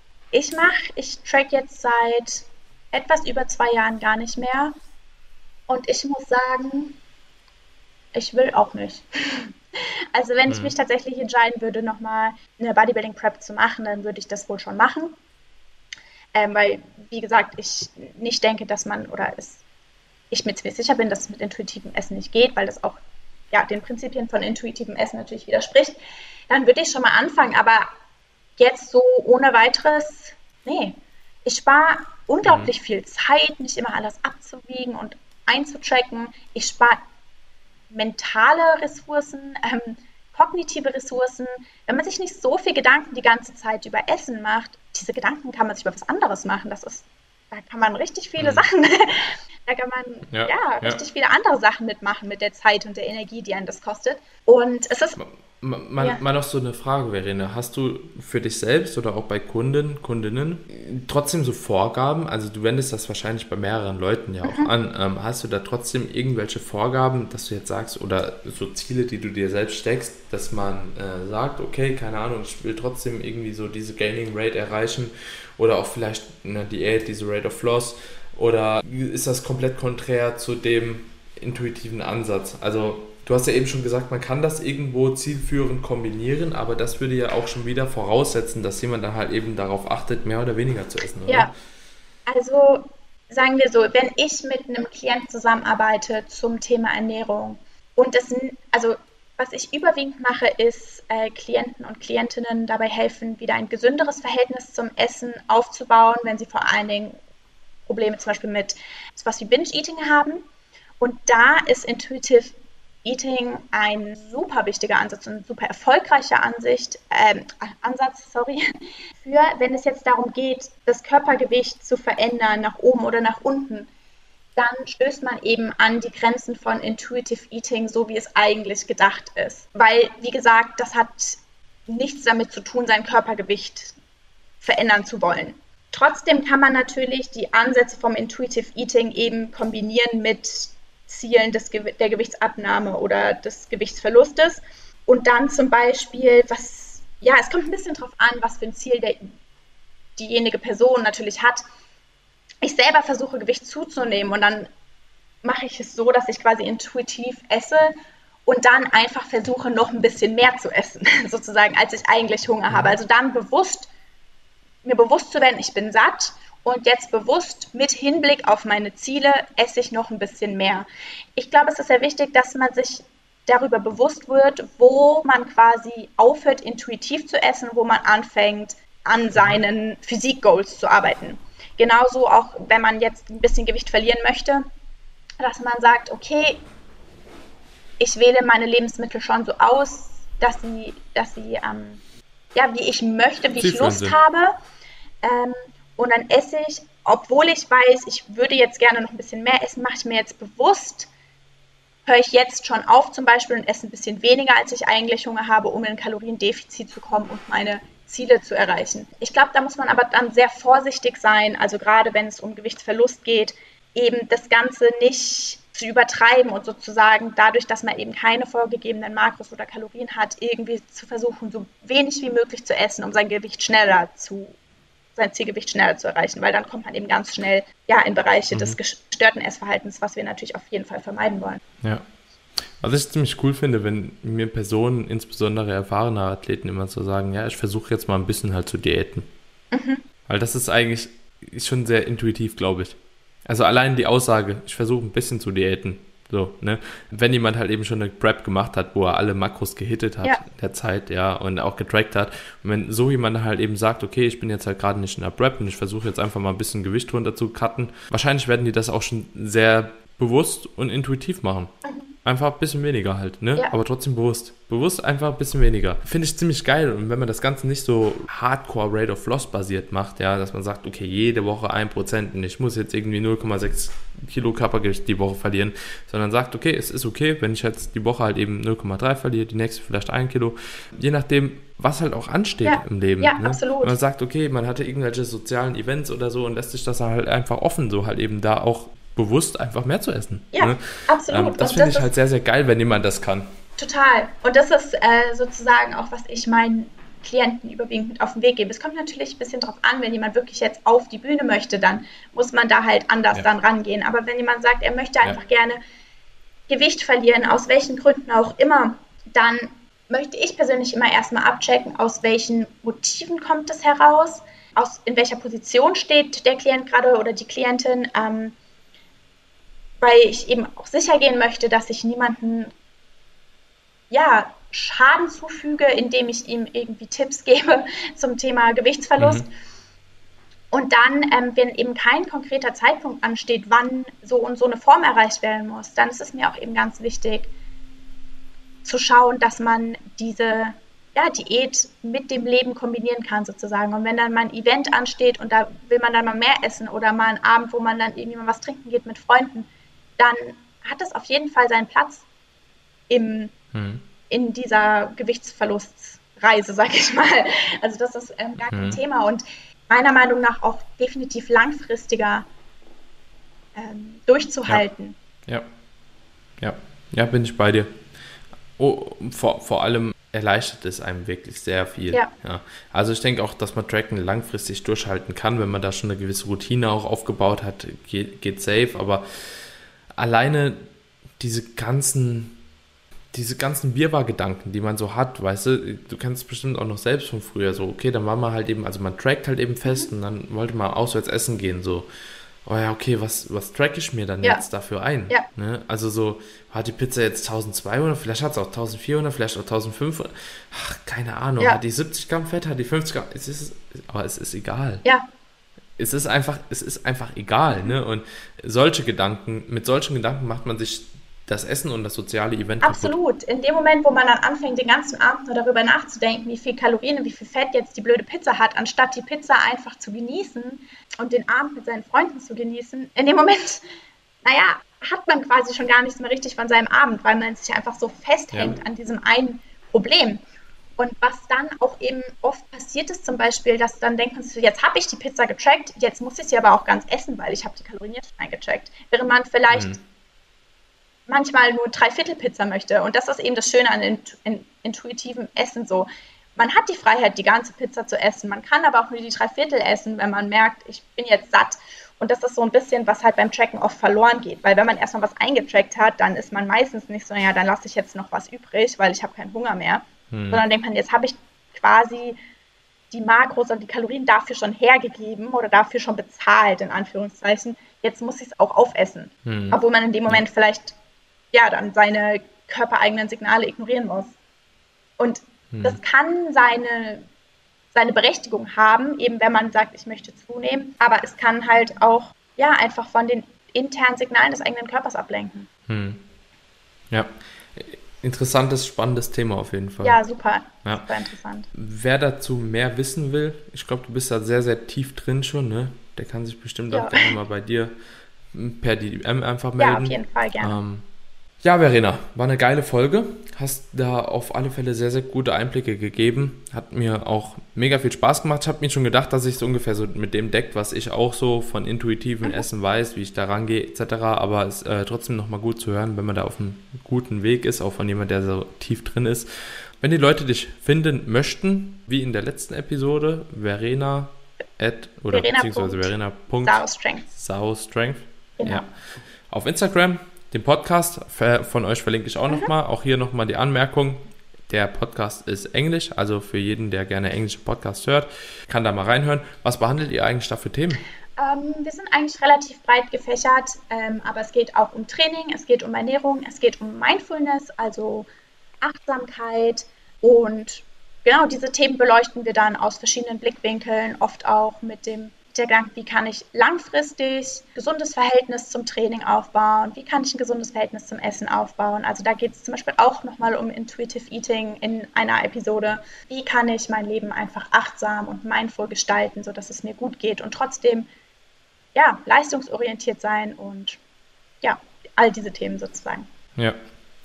ich mache, ich track jetzt seit etwas über zwei Jahren gar nicht mehr. Und ich muss sagen, ich will auch nicht. Also wenn ich hm. mich tatsächlich entscheiden würde, nochmal eine Bodybuilding Prep zu machen, dann würde ich das wohl schon machen. Ähm, weil, wie gesagt, ich nicht denke, dass man, oder es, ich mir ziemlich sicher bin, dass es mit intuitivem Essen nicht geht, weil das auch ja, den Prinzipien von intuitivem Essen natürlich widerspricht, dann würde ich schon mal anfangen. Aber jetzt so ohne weiteres, nee. Ich spare unglaublich mhm. viel Zeit, nicht immer alles abzuwiegen und einzutracken. Ich spare mentale Ressourcen, ähm, kognitive Ressourcen. Wenn man sich nicht so viel Gedanken die ganze Zeit über Essen macht, diese Gedanken kann man sich über was anderes machen. Das ist, da kann man richtig viele mhm. Sachen, da kann man ja, ja richtig ja. viele andere Sachen mitmachen mit der Zeit und der Energie, die einen das kostet. Und es ist Mal, ja. mal noch so eine Frage, Verena. Hast du für dich selbst oder auch bei Kunden, Kundinnen trotzdem so Vorgaben? Also du wendest das wahrscheinlich bei mehreren Leuten ja auch mhm. an. Ähm, hast du da trotzdem irgendwelche Vorgaben, dass du jetzt sagst, oder so Ziele, die du dir selbst steckst, dass man äh, sagt, okay, keine Ahnung, ich will trotzdem irgendwie so diese Gaining Rate erreichen oder auch vielleicht eine Diät, diese Rate of Loss? Oder ist das komplett konträr zu dem intuitiven Ansatz? Also Du hast ja eben schon gesagt, man kann das irgendwo zielführend kombinieren, aber das würde ja auch schon wieder voraussetzen, dass jemand dann halt eben darauf achtet, mehr oder weniger zu essen, oder? Ja, also sagen wir so, wenn ich mit einem Klient zusammenarbeite zum Thema Ernährung und das, also was ich überwiegend mache, ist äh, Klienten und Klientinnen dabei helfen, wieder ein gesünderes Verhältnis zum Essen aufzubauen, wenn sie vor allen Dingen Probleme zum Beispiel mit sowas wie Binge-Eating haben. Und da ist Intuitive Eating ein super wichtiger Ansatz und super erfolgreicher Ansicht, äh, Ansatz, sorry, für, wenn es jetzt darum geht, das Körpergewicht zu verändern, nach oben oder nach unten, dann stößt man eben an die Grenzen von Intuitive Eating, so wie es eigentlich gedacht ist. Weil, wie gesagt, das hat nichts damit zu tun, sein Körpergewicht verändern zu wollen. Trotzdem kann man natürlich die Ansätze vom Intuitive Eating eben kombinieren mit Zielen des, der Gewichtsabnahme oder des Gewichtsverlustes. Und dann zum Beispiel, was, ja, es kommt ein bisschen drauf an, was für ein Ziel der, diejenige Person natürlich hat. Ich selber versuche, Gewicht zuzunehmen und dann mache ich es so, dass ich quasi intuitiv esse und dann einfach versuche, noch ein bisschen mehr zu essen, sozusagen, als ich eigentlich Hunger habe. Mhm. Also dann bewusst, mir bewusst zu werden, ich bin satt und jetzt bewusst mit Hinblick auf meine Ziele esse ich noch ein bisschen mehr. Ich glaube, es ist sehr wichtig, dass man sich darüber bewusst wird, wo man quasi aufhört, intuitiv zu essen, wo man anfängt, an seinen Physik-Goals zu arbeiten. Genauso auch, wenn man jetzt ein bisschen Gewicht verlieren möchte, dass man sagt, okay, ich wähle meine Lebensmittel schon so aus, dass sie, dass sie ähm, ja, wie ich möchte, wie ich Lust habe. Ähm, und dann esse ich, obwohl ich weiß, ich würde jetzt gerne noch ein bisschen mehr essen, mache ich mir jetzt bewusst, höre ich jetzt schon auf zum Beispiel und esse ein bisschen weniger, als ich eigentlich Hunger habe, um in ein Kaloriendefizit zu kommen und meine Ziele zu erreichen. Ich glaube, da muss man aber dann sehr vorsichtig sein, also gerade wenn es um Gewichtsverlust geht, eben das Ganze nicht zu übertreiben und sozusagen dadurch, dass man eben keine vorgegebenen Makros oder Kalorien hat, irgendwie zu versuchen, so wenig wie möglich zu essen, um sein Gewicht schneller zu sein Zielgewicht schneller zu erreichen, weil dann kommt man eben ganz schnell ja in Bereiche mhm. des gestörten Essverhaltens, was wir natürlich auf jeden Fall vermeiden wollen. Ja. Was ich ziemlich cool finde, wenn mir Personen, insbesondere erfahrene Athleten, immer so sagen, ja, ich versuche jetzt mal ein bisschen halt zu diäten. Mhm. Weil das ist eigentlich schon sehr intuitiv, glaube ich. Also allein die Aussage, ich versuche ein bisschen zu diäten, so, ne? Wenn jemand halt eben schon eine Prep gemacht hat, wo er alle Makros gehittet hat ja. in der Zeit, ja, und auch getrackt hat. Und wenn so jemand halt eben sagt, okay, ich bin jetzt halt gerade nicht in der Prep und ich versuche jetzt einfach mal ein bisschen Gewicht runter zu cutten, wahrscheinlich werden die das auch schon sehr bewusst und intuitiv machen. Mhm. Einfach ein bisschen weniger halt, ne? Ja. Aber trotzdem bewusst. Bewusst einfach ein bisschen weniger. Finde ich ziemlich geil. Und wenn man das Ganze nicht so Hardcore Rate of Loss basiert macht, ja, dass man sagt, okay, jede Woche 1% und ich muss jetzt irgendwie 0,6 Kilo Körpergewicht die Woche verlieren, sondern sagt, okay, es ist okay, wenn ich jetzt die Woche halt eben 0,3 verliere, die nächste vielleicht 1 Kilo, je nachdem, was halt auch ansteht ja, im Leben. Ja, ne? absolut. man sagt, okay, man hatte irgendwelche sozialen Events oder so und lässt sich das halt einfach offen, so halt eben da auch bewusst einfach mehr zu essen. Ja, ne? absolut. Ähm, das finde ich halt sehr, sehr geil, wenn jemand das kann. Total. Und das ist äh, sozusagen auch, was ich meinen Klienten überwiegend mit auf den Weg gebe. Es kommt natürlich ein bisschen drauf an, wenn jemand wirklich jetzt auf die Bühne möchte, dann muss man da halt anders ja. dann rangehen. Aber wenn jemand sagt, er möchte einfach ja. gerne Gewicht verlieren, aus welchen Gründen auch immer, dann möchte ich persönlich immer erstmal abchecken, aus welchen Motiven kommt es heraus, aus in welcher Position steht der Klient gerade oder die Klientin, ähm, weil ich eben auch sicher gehen möchte, dass ich niemanden ja, Schaden zufüge, indem ich ihm irgendwie Tipps gebe zum Thema Gewichtsverlust. Mhm. Und dann, ähm, wenn eben kein konkreter Zeitpunkt ansteht, wann so und so eine Form erreicht werden muss, dann ist es mir auch eben ganz wichtig zu schauen, dass man diese ja, Diät mit dem Leben kombinieren kann sozusagen. Und wenn dann mal ein Event ansteht und da will man dann mal mehr essen oder mal einen Abend, wo man dann irgendwie mal was trinken geht mit Freunden, dann hat es auf jeden Fall seinen Platz im, hm. in dieser Gewichtsverlustreise, sag ich mal. Also das ist ähm, gar kein hm. Thema und meiner Meinung nach auch definitiv langfristiger ähm, durchzuhalten. Ja. ja. ja, ja, bin ich bei dir. Oh, vor, vor allem erleichtert es einem wirklich sehr viel. Ja. ja. Also ich denke auch, dass man Tracken langfristig durchhalten kann, wenn man da schon eine gewisse Routine auch aufgebaut hat, geht, geht safe, aber alleine diese ganzen diese ganzen Bierbar-Gedanken, die man so hat, weißt du, du kennst es bestimmt auch noch selbst von früher so, okay, dann war man halt eben, also man trackt halt eben fest mhm. und dann wollte man auswärts essen gehen, so, oh ja, okay, was, was track ich mir dann ja. jetzt dafür ein? Ja. Ne? Also so, hat die Pizza jetzt 1200, vielleicht hat es auch 1400, vielleicht auch 1500, ach, keine Ahnung, ja. hat die 70 Gramm Fett, hat die 50 Gramm, es ist, aber es ist egal. Ja. Es ist einfach, es ist einfach egal, ne? Und solche Gedanken, mit solchen Gedanken macht man sich das Essen und das soziale Event. Absolut. Kaputt. In dem Moment, wo man dann anfängt, den ganzen Abend nur darüber nachzudenken, wie viel Kalorien und wie viel Fett jetzt die blöde Pizza hat, anstatt die Pizza einfach zu genießen und den Abend mit seinen Freunden zu genießen, in dem Moment, naja, hat man quasi schon gar nichts mehr richtig von seinem Abend, weil man sich einfach so festhängt ja. an diesem einen Problem. Und was dann auch eben oft passiert ist, zum Beispiel, dass dann denken sie, jetzt habe ich die Pizza getrackt, jetzt muss ich sie aber auch ganz essen, weil ich habe die Kalorien jetzt schon eingecheckt. Während man vielleicht mhm manchmal nur Dreiviertel-Pizza möchte. Und das ist eben das Schöne an int in, intuitivem Essen so. Man hat die Freiheit, die ganze Pizza zu essen. Man kann aber auch nur die Dreiviertel essen, wenn man merkt, ich bin jetzt satt. Und das ist so ein bisschen, was halt beim Tracken oft verloren geht. Weil wenn man erstmal was eingetrackt hat, dann ist man meistens nicht so, ja, dann lasse ich jetzt noch was übrig, weil ich habe keinen Hunger mehr. Hm. Sondern denkt man, jetzt habe ich quasi die Makros und die Kalorien dafür schon hergegeben oder dafür schon bezahlt, in Anführungszeichen. Jetzt muss ich es auch aufessen. Hm. Obwohl man in dem Moment vielleicht ja, dann seine körpereigenen Signale ignorieren muss. Und hm. das kann seine, seine Berechtigung haben, eben wenn man sagt, ich möchte zunehmen, aber es kann halt auch ja einfach von den internen Signalen des eigenen Körpers ablenken. Hm. Ja, interessantes, spannendes Thema auf jeden Fall. Ja, super, ja. super interessant. Wer dazu mehr wissen will, ich glaube, du bist da sehr, sehr tief drin schon, ne? Der kann sich bestimmt ja. auch gerne mal bei dir per DM einfach melden. Ja, auf jeden Fall gerne. Ähm, ja, Verena, war eine geile Folge. Hast da auf alle Fälle sehr, sehr gute Einblicke gegeben. Hat mir auch mega viel Spaß gemacht. Ich habe mir schon gedacht, dass ich es ungefähr so mit dem deckt, was ich auch so von intuitivem mhm. Essen weiß, wie ich da rangehe, etc. Aber es ist äh, trotzdem nochmal gut zu hören, wenn man da auf einem guten Weg ist, auch von jemand, der so tief drin ist. Wenn die Leute dich finden möchten, wie in der letzten Episode, Verena at, oder Verena beziehungsweise Verena. Sau Strength. Genau. Ja. Auf Instagram den Podcast von euch verlinke ich auch mhm. nochmal. Auch hier nochmal die Anmerkung. Der Podcast ist Englisch, also für jeden, der gerne englische Podcasts hört, kann da mal reinhören. Was behandelt ihr eigentlich da für Themen? Ähm, wir sind eigentlich relativ breit gefächert, ähm, aber es geht auch um Training, es geht um Ernährung, es geht um Mindfulness, also Achtsamkeit und genau diese Themen beleuchten wir dann aus verschiedenen Blickwinkeln, oft auch mit dem der Gedanke, wie kann ich langfristig gesundes Verhältnis zum Training aufbauen, wie kann ich ein gesundes Verhältnis zum Essen aufbauen. Also da geht es zum Beispiel auch nochmal um Intuitive Eating in einer Episode. Wie kann ich mein Leben einfach achtsam und mindful gestalten, sodass es mir gut geht und trotzdem ja, leistungsorientiert sein und ja, all diese Themen sozusagen. Ja,